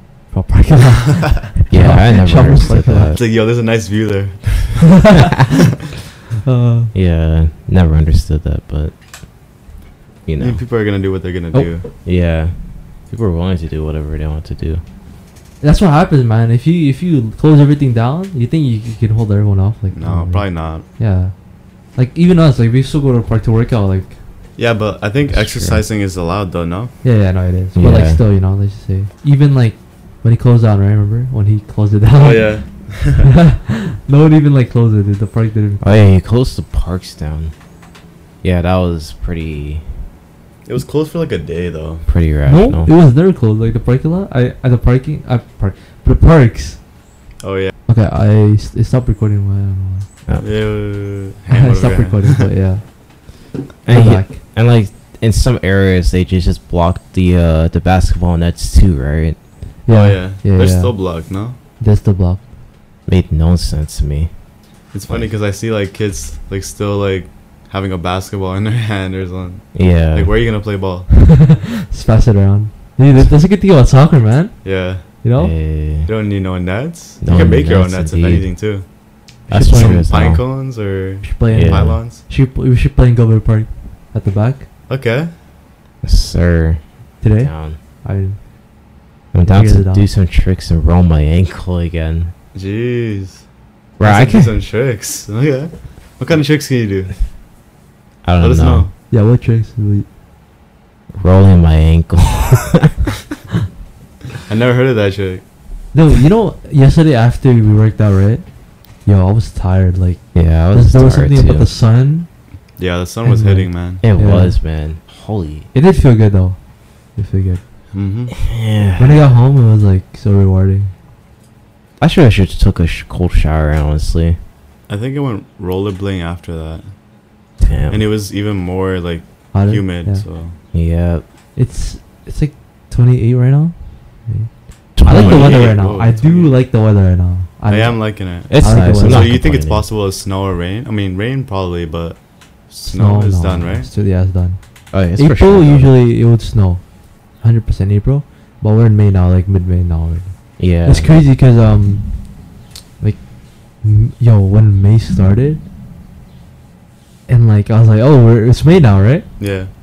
Bro, parking lot. Yeah, I never Shoppers understood parking lot. It's like, yo, there's a nice view there. Uh, Yeah, never understood that, but you I know, mean, people are gonna do what they're gonna Oh. do. yeah, people are willing to do whatever they want to do. that's what happens, man. If you if you close everything down, you think you, you can hold everyone off? Like, um, come No, on, probably not. Like, yeah. Like even us, like we still go to the park to work out. Like, Yeah, but I think That's true. exercising is allowed though, no? yeah, yeah, no, it is. But like, Yeah. still, you know, let's just say, even like when he closed down, right? Remember when he closed it Oh, down? no one even like closed it. Dude. The park didn't. Oh yeah, he closed the parks down. Yeah, that was pretty it was closed for like a day though. pretty no, rational. it was never closed. Like the parking lot, I at the parking, I park the parks. Oh yeah. Okay, I st- it stopped recording. Why I don't know. Ew. why. Hey, I stopped what recording, but yeah, and, we're he- back. and, like in some areas, they just just blocked the uh the basketball nets too, right? we- Oh yeah. yeah. They're yeah. still blocked, no? That's the block. Made no sense to me. It's funny because I see like kids like still like having a basketball in their hand or something. Yeah, Like where are you gonna play ball? Just pass it around. Dude, that- that's a good thing about soccer, man. Yeah. You know, Eh, You don't need no nets. No you can make your own nets, nets indeed. if anything too. that's Should what it is Some pine now. cones or we should play in. Yeah. pylons. Should we, we should play in Governor Park, at the back Okay. Sir, today. down. I I'm down Figure to it out. do some tricks and roll my ankle again. Jeez. Bro, Must I do can. some tricks. Okay. What kind of tricks can you do? I Let don't us know. know. yeah. What tricks? do we- Rolling my ankle. I never heard of that trick. No, you know, yesterday after we worked out, right? Yo, I was tired. Like yeah, I there was there was tired something about too. the sun. Yeah, the sun was Anyway. hitting, man. It Yeah. was, man. Holy. It did feel good though. It feel good. Mm-hmm. Yeah. When I got home, it was like so rewarding. I I should I should have took a sh- cold shower. Honestly, I think I went rollerblading after that, damn. and it was even more like Hot in- humid. yeah. So yeah, It's it's like 28 right now. I like the weather 28, right now. whoa, I do 28. like the weather right now. I am liking it. It's I like the nice. weather. I'm so not you think it's complaining. possible of snow or rain? I mean, rain probably, but snow, is done, right? Still, yeah, it's done. Oh, yeah, it's for April sure done. usually it would snow, 100% April, but we're in May now, like mid-May now. Already. Yeah. It's crazy because um, like, m- yo, when May started, and like I was like, oh, we're, it's May now, right? Yeah.